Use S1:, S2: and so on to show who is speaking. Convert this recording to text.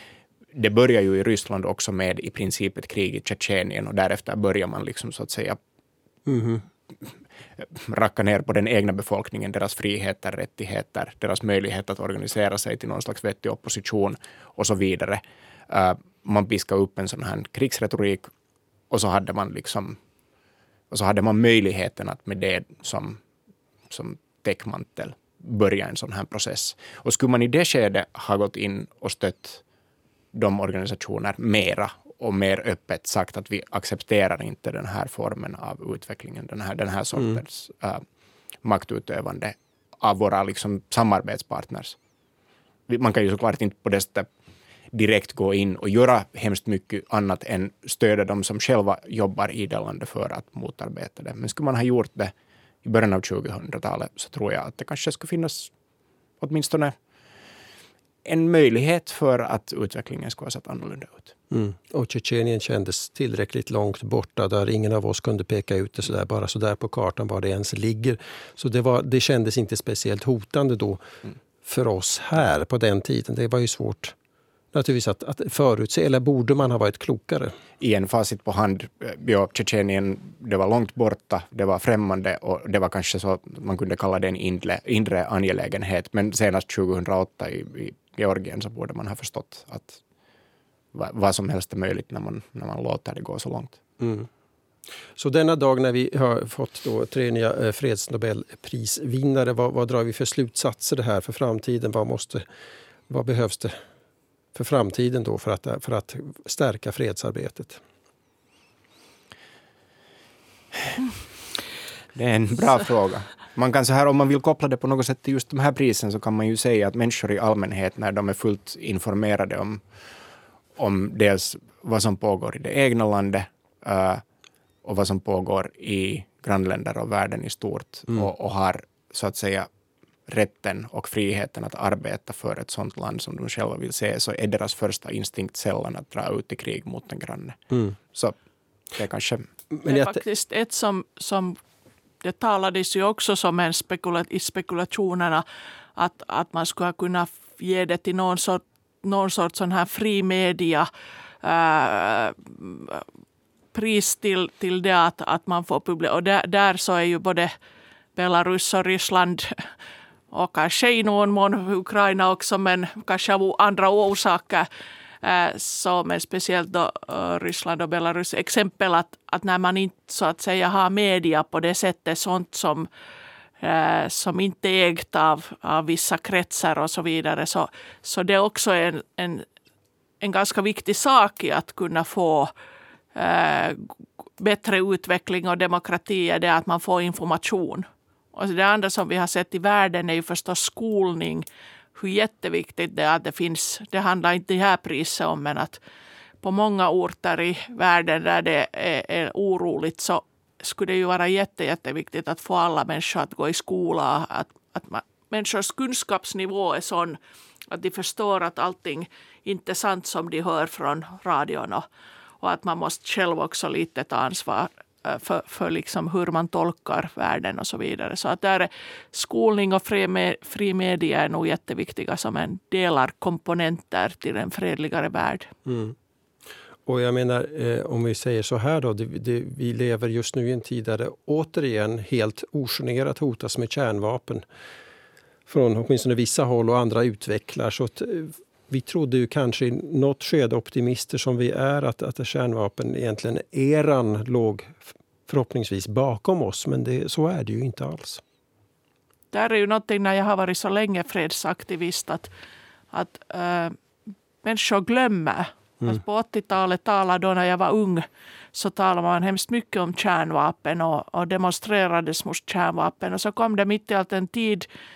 S1: det börjar ju i Ryssland också med i princip ett krig i Tjetjenien och därefter börjar man liksom så att säga mm. racka ner på den egna befolkningen, deras friheter, rättigheter, deras möjlighet att organisera sig till någon slags vettig opposition och så vidare. Uh, man piskar upp en sån här krigsretorik och så hade man liksom och så hade man möjligheten att med det som, som täckmantel börja en sån här process. Och skulle man i det skedet ha gått in och stött de organisationer mera och mer öppet sagt att vi accepterar inte den här formen av utvecklingen, den här, den här sortens mm. uh, maktutövande av våra liksom, samarbetspartners. Man kan ju såklart inte på det sättet direkt gå in och göra hemskt mycket annat än stödja de som själva jobbar idellande för att motarbeta det. Men skulle man ha gjort det i början av 2000-talet så tror jag att det kanske skulle finnas åtminstone en möjlighet för att utvecklingen skulle ha sett annorlunda ut.
S2: Mm. Och Tjetjenien kändes tillräckligt långt borta där ingen av oss kunde peka ut det så där, bara så där på kartan var det ens ligger. Så det, var, det kändes inte speciellt hotande då mm. för oss här på den tiden. Det var ju svårt naturligtvis att, att förutse, eller borde man ha varit klokare?
S1: I en facit på hand, eh, ja, Tjetjenien, det var långt borta, det var främmande och det var kanske så man kunde kalla det en inre, inre angelägenhet. Men senast 2008 i, i Georgien så borde man ha förstått att vad, vad som helst är möjligt när man, när man låter det gå så långt. Mm.
S2: Så denna dag när vi har fått då tre nya eh, fredsnobelprisvinnare, vad, vad drar vi för slutsatser det här för framtiden? Vad, måste, vad behövs det för framtiden då för att, för att stärka fredsarbetet?
S1: Det är en bra fråga. Man kan så här, om man vill koppla det på något sätt till just de här prisen så kan man ju säga att människor i allmänhet när de är fullt informerade om, om dels vad som pågår i det egna landet uh, och vad som pågår i grannländer och världen i stort mm. och, och, har så att säga rätten och friheten att arbeta för ett sådant land som de själva vill se, så är deras första instinkt sällan att dra ut i krig mot en granne. Mm. Så det är kanske...
S3: Men det är faktiskt ett som, som det talades ju också som en spekula, i spekulationerna att, att man skulle kunna ge det till någon sort, någon sorts sån här fri media äh, pris till, till det att, att man får publicera. Och där, där så är ju både Belarus och Ryssland och kanske i någon mån Ukraina också, men kanske av andra orsaker. Eh, så, men speciellt då eh, Ryssland och Belarus exempel att, att när man inte så att säga har media på det sättet, sånt som eh, som inte är ägt av, av vissa kretsar och så vidare. Så, så det är också en, en, en ganska viktig sak i att kunna få eh, bättre utveckling och demokrati är det att man får information. Och det andra som vi har sett i världen är ju förstås skolning. Hur jätteviktigt det är att det finns. Det handlar inte det här priset om, men att på många orter i världen där det är, är oroligt så skulle det ju vara jätte, jätteviktigt att få alla människor att gå i skola. Att, att man, människors kunskapsnivå är sån att de förstår att allting inte är sant som de hör från radion och, och att man måste själv också lite ta ansvar Eh, för, för liksom hur man tolkar världen och så vidare. Så att där är skolning och fri, fri media är nog jätteviktiga som en delarkomponenter till en fredligare värld.
S2: Mm. Och jag menar, eh, om vi säger så här då, det, det, vi lever just nu i en tid där det återigen helt ogenerat hotas med kärnvapen från åtminstone vissa håll och andra utvecklar. Så att, eh, vi trodde ju kanske i något skede, optimister som vi är, att, att kärnvapen egentligen eran låg förhoppningsvis bakom oss, men det, så är det ju inte alls.
S3: Det är ju någonting när jag har varit så länge fredsaktivist att, att äh, människor glömmer Mm. Alltså på 80-talet talade då när jag var ung så talade man hemskt mycket om kärnvapen och, och demonstrerades mot kärnvapen. Och så kom det mitt i allt en tid